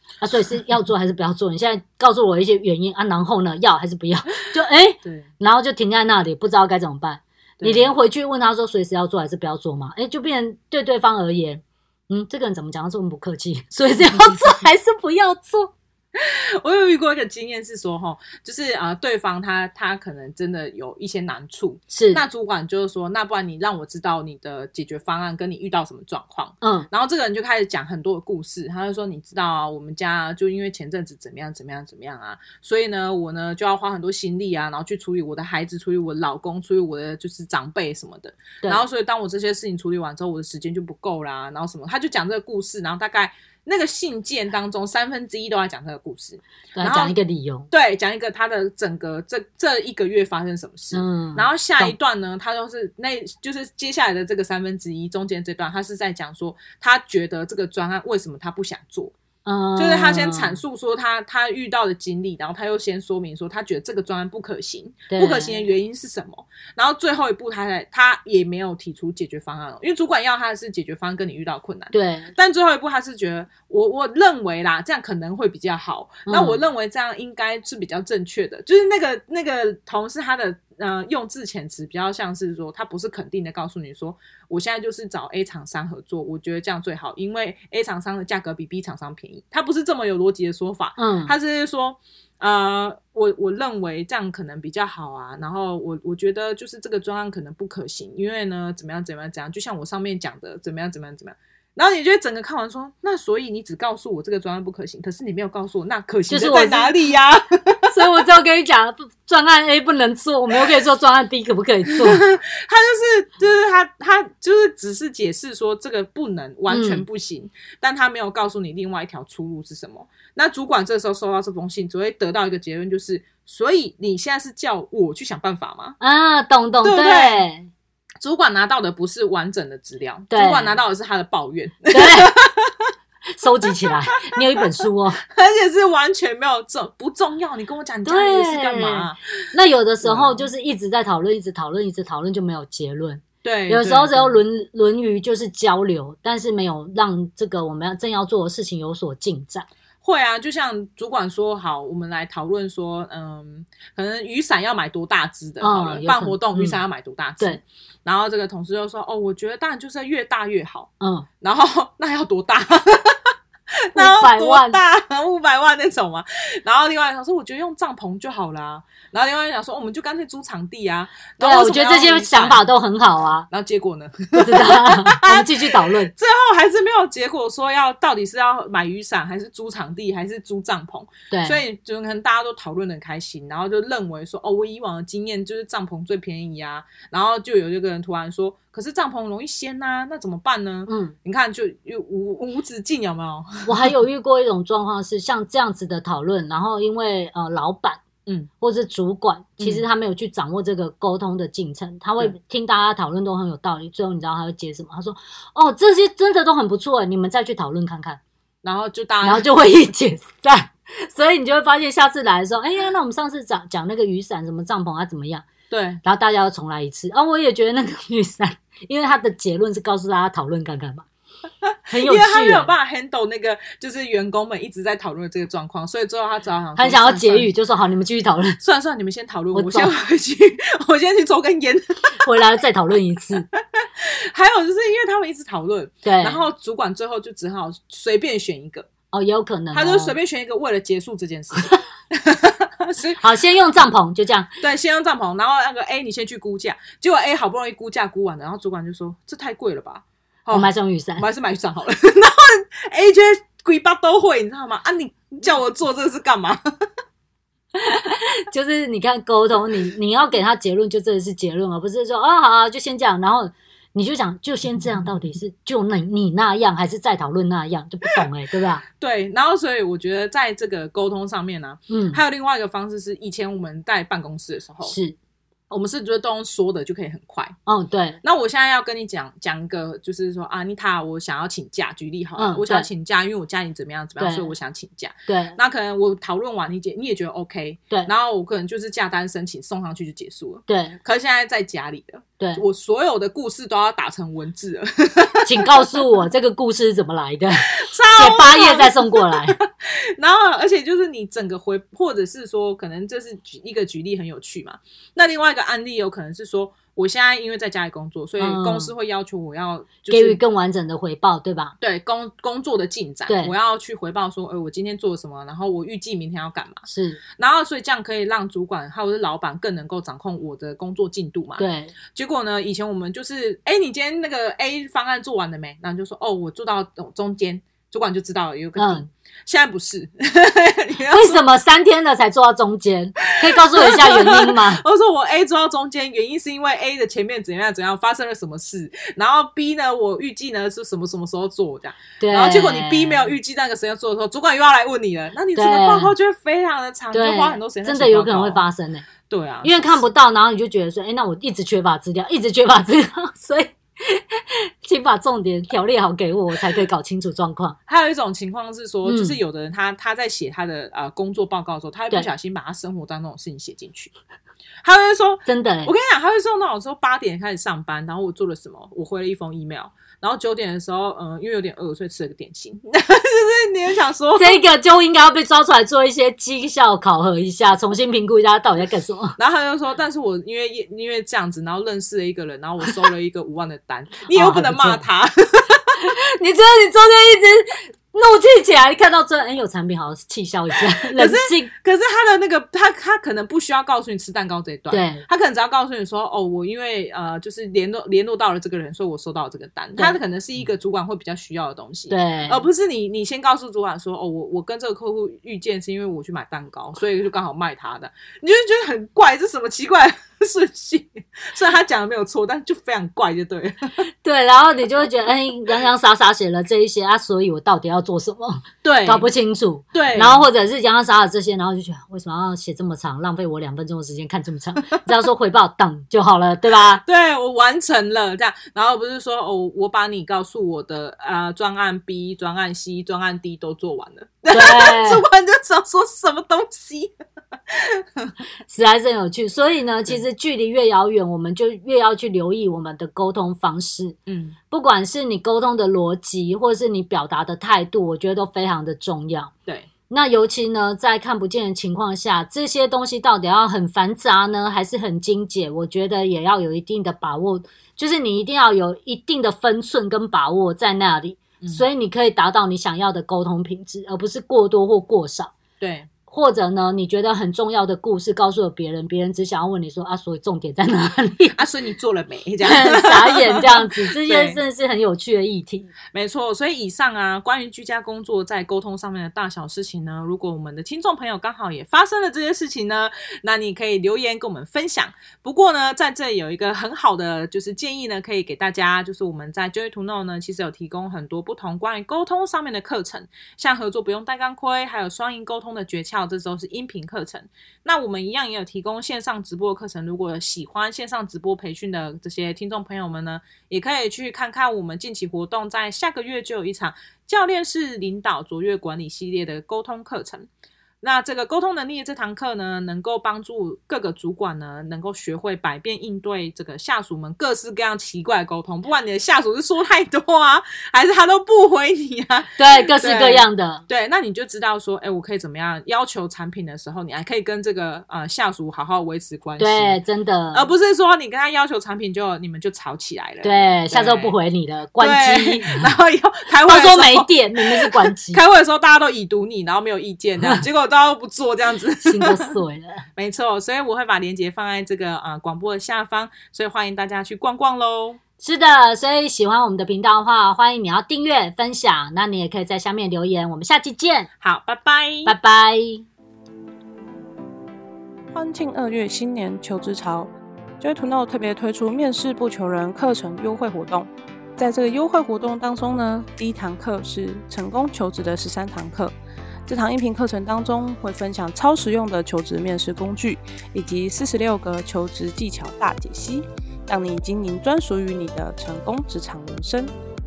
啊，所以是要做还是不要做？你现在告诉我一些原因啊，然后呢，要还是不要？ 就哎、对，然后就停在那里，不知道该怎么办。对你连回去问他说随时要做还是不要做嘛？哎、就变成对 对方而言，嗯，这个人怎么讲话这么不客气？随时要做还是不要做？我有遇过一个经验是说，哈，就是啊、呃对方他他可能真的有一些难处，是，那主管就是说，那不然你让我知道你的解决方案跟你遇到什么状况。嗯然后这个人就开始讲很多的故事，他就说：“你知道啊，我们家啊就因为前阵子怎么样怎么样怎么样啊，所以呢，我呢就要花很多心力啊，然后去处理我的孩子，处理我的老公，处理我的就是长辈什么的。对然后所以当我这些事情处理完之后，我的时间就不够啦，然后什么，他就讲这个故事，然后大概那个信件当中三分之一都在讲这个故事，来然后讲一个理由，对，讲一个他的整个这这一个月发生什么事。嗯，然后后下一段呢，他都是那就是接下来的这个三分之一中间这段，他是在讲说他觉得这个专案为什么他不想做，嗯，就是他先阐述说他他遇到的经历，然后他又先说明说他觉得这个专案不可行，对不可行的原因是什么，然后最后一步他才他也没有提出解决方案哦，因为主管要他的是解决方案跟你遇到的困难，对，但最后一步，他是觉得我我认为啦，这样可能会比较好。嗯那、我认为这样应该是比较正确的，就是那个那个同事他的呃用字遣词比较像是说，他不是肯定的告诉你说，我现在就是找 A 厂商合作，我觉得这样最好，因为 A 厂商的价格比 B 厂商便宜。他不是这么有逻辑的说法，嗯，他是说，呃，我我认为这样可能比较好啊。然后我我觉得就是这个专案可能不可行，因为呢，怎么样怎么样怎样，就像我上面讲的，怎么样怎么样怎么样。然后你就会整个看完说，那所以你只告诉我这个专案不可行，可是你没有告诉我那可行就是的我在是哪里呀、所以我只有跟你讲，不专案 A 不能做，我们又可以做专案 B，可不可以做？他就是就是他他就是只是解释说这个不能完全不行，但他没有告诉你另外一条出路是什么。那主管这时候收到这封信，只会得到一个结论，就是所以你现在是叫我去想办法吗？啊，懂懂，对不对主管拿到的不是完整的资料，主对管拿到的是他的抱怨， 对， 收集起来，你有一本书哦。而且是完全没有重不重要。你跟我讲你家里的事干嘛？那有的时候嗯就是一直在讨论，一直讨论，一直讨论就没有结论。对，有的时候只哎对嗯有沦沦于就是交流，但是没有让这个我们要正要做的事情有所进展。会啊，就像主管说好，我们来讨论说，嗯，可能雨伞要买多大支的，哦好了有可能办活动嗯雨伞要买多大支。对，然后这个同事就说，哦，我觉得当然就是越大越好。嗯，然后 那要多 大？那五百要多万，大？ 五百万那种嘛。然后另外想说，我觉得用帐篷就好啦。然后另外想说，我们就干脆租场地啊。对然后，为我什觉么得要这些雨伞想法。都很好啊。然后结果呢？ 最不知道， 我们继续讨论。后还是没有结果，说要到底是要买雨伞，还是租场地，还是租帐篷？对，所以就可能大家都讨论的很开心，然后就认为说，哦，我以往的经验就是帐篷最便宜啊。然后就有一个人突然说，可是帐篷容易掀呐、那怎么办呢？嗯，你看，就又无无止境，有没有？我还有遇过一种状况是像这样子的讨论，然后因为呃老板。嗯，或是主管，其实他没有去掌握这个沟通的进程，他会对听大家讨论都很有道理，最后你知道他会接什么？他说：“哦，这些真的都很不错，欸你们再去讨论看看。”然后就大家然后就会一解散， 所以你就会发现下次来的时候，哎呀，那我们上次讲讲那个雨伞什么帐篷啊怎么样？对然后大家要重来一次啊！我也觉得那个雨伞，因为它的结论是告诉大家讨论看看嘛，很有因为他没趣有啊。办法 handle 那个，就是员工们一直在讨论这个状况，所以最后他只好想很想要结语，语。就说好，你们继续讨论，算了算了，你们先讨论，我我走先回去， 我先去抽根烟。回来再讨论一 次。还有就是因为他们一直讨论，对，然后主管最后就只好随便选一个，哦，也有可能、哦，他就随便选一个，为了结束这件事情。 所以好，先用帐篷，就这样。对，先用帐篷，然后那个 A 你先去估价，结果 A 好不容易估价估完了，然后主管就说这太贵了吧，好我们还是用雨伞哦我们，还是买雨伞好了。 然后 A 觉得鬼巴都会，你知道吗？啊，你叫我做这个是干嘛？ 就是你看沟通，你你要给他结论，就真的是结论，而不是说啊好啊，就先这样，然后你就想就先这样，到底是就那你那样，还是再讨论那样，就不懂哎、对吧？对，然后所以我觉得在这个沟通上面呢、嗯，还有另外一个方式是，以前我们在办公室的时候，是，我们是觉得都用说的就可以很快。哦对，那我现在要跟你讲讲一个，就是说啊，妮塔，我想要请假，举例好了，嗯我想要对请假，因为我家里怎么样怎么样，对所以我想请假。对那可能我讨论完，你姐你也觉得 OK，对然后我可能就是假单申请送上去就结束了。对可是现在在家里了，对，我所有的故事都要打成文字了，请告诉我这个故事是怎么来的，写超八页再送过来。然后，而且就是你整个回，或者是说，可能这是举一个举例很有趣嘛。那另外一个案例有可能是说，我现在因为在家里工作，所以嗯公司会要求我要 就给予是更完整的回报，对吧？对工工作的进展对，我要去回报说，哎、我今天做了什么，然后我预计明天要干嘛，是然后所以这样可以让主管还有是老板更能够掌控我的工作进度嘛。 对，结果呢，以前我们就是，哎，你今天那个 A 方案做完了没？然后就说，哦，我做到中间，主管就知道了有个 D、嗯哎现在不是， 你 要？为什么三天了才做到中间？可以告诉我一下原因吗 我说我 A 做到中间，原因是因为 A 的前面怎样怎样发生了什么事，然后 B 呢，我预计呢是什么什么时候做这样，对，然后结果你 B 没有预计那个时间做的时候，主管又要来问你了，那你这个对报告就会非常的长，就对，花很多时间在真写报告，的有可能会发生呢、欸对啊，因为看不到，然后你就觉得说，哎、那我一直缺乏资料，一直缺乏资料， 所以请把重点条列好给我，我才可以搞清楚状况。还有一种情况是说，嗯就是有的人他他在写他的呃工作报告的时候，他会对不小心把他生活当中的事情写进去，他会说。真的、欸我，跟你讲，他会说那种说八点开始上班，然后我做了什么？我回了一封 email，然后九点的时候，嗯，因为有点饿，所以吃了个点心。 就是你也想说，这个就应该要被抓出来做一些绩效考核一下，重新评估一下他到底在干什 么。然后他就说，但是我因为因为这样子，然后认识了一个人，然后我收了一个五万的 单，你哦又不能骂他，你觉得你中间一直怒气起来，看到这，哎、有产品好好气消一下，冷静。 可是他的那个他他可能不需要告诉你吃蛋糕这一段，对他可能只要告诉你说，哦，我因为呃就是联络联络到了这个人，所以我收到了这个单，对他可能是一个主管会比较需要的东西，对，，而哦不是你你先告诉主管说，哦，我我跟这个客户遇见是因为我去买蛋糕，所以就刚好卖他的，你就会觉得很怪，这什么奇怪的顺序？虽然他讲的没有错，但就非常怪，就对了。对，然后你就会觉得，哎、洋洋洒洒写了这一些啊，所以我到底要做什么，对，搞不清楚。对，然后或者是洋洋洒洒这些，然后就觉得为什么要写这么长，浪费我两分钟的时间看这么长？只要说回报等就好了，对吧？对我完成了这样，然后不是说哦，我把你告诉我的啊、呃专案 B、专案 C、专案 D 都做完了， 对，做完就想说什么东西？实在是很有趣。所以呢，其实距离越遥远，我们就越要去留意我们的沟通方式，嗯，不管是你沟通的逻辑，或是你表达的态度，我觉得都非常的重要。对，那尤其呢，在看不见的情况下，这些东西到底要很繁杂呢，还是很精简？我觉得也要有一定的把握，就是你一定要有一定的分寸跟把握在那里，嗯所以你可以达到你想要的沟通品质，而不是过多或过少。对或者呢，你觉得很重要的故事告诉了别人，别人只想要问你说啊，所以重点在哪里？ 啊，所以你做了没？ 这样，傻眼这样 子，这些对真的是很有趣的议题。没错。所以以上啊，关于居家工作在沟通上面的大小事情呢，如果我们的听众朋友刚好也发生了这些事情呢，那你可以留言跟我们分享。不过呢，在这里有一个很好的就是建议呢，可以给大家，就是我们在 Joy to Know 呢，其实有提供很多不同关于沟通上面的课程，像合作不用戴钢盔，还有双赢沟通的诀窍，这都是音频课程。那我们一样也有提供线上直播的课程，如果喜欢线上直播培训的这些听众朋友们呢，也可以去看看我们近期活动，在下个月就有一场教练式领导卓越管理系列的沟通课程。那这个沟通能力的这堂课呢，能够帮助各个主管呢，能够学会百变应对这个下属们各式各样奇怪的沟通，不管你的下属是说太多啊， 还是他都不回你啊，对，各式各对样的，对，那你就知道说，哎，我可以怎么样要求产品的时候，你还可以跟这个呃下属好好维持关系，呃对，真的，而不是说你跟他要求产品就你们就吵起来了，对，下周对不回你了，关机。，对 然后以后开会他的时说候没电，明明是关机，开会的时候大家都已读你，然后没有意 见这样，结果大家都不做这样子， 心都碎了。没错，所以我会把链接放在这个啊、呃广播的下方，所以欢迎大家去逛逛喽。是的，所以喜欢我们的频道的话，欢迎你要订阅、分享，那你也可以在下面留言。我们下期见，好，拜拜，拜拜。欢庆二月新年求职潮，Joy to Know 特别推出面试不求人课程优惠活动。在这个优惠活动当中呢，第一堂课是成功求职的十三堂课。这堂音频课程当中会分享超实用的求职面试工具，以及四十六个求职技巧大解析，让你经营专属于你的成功职场人生。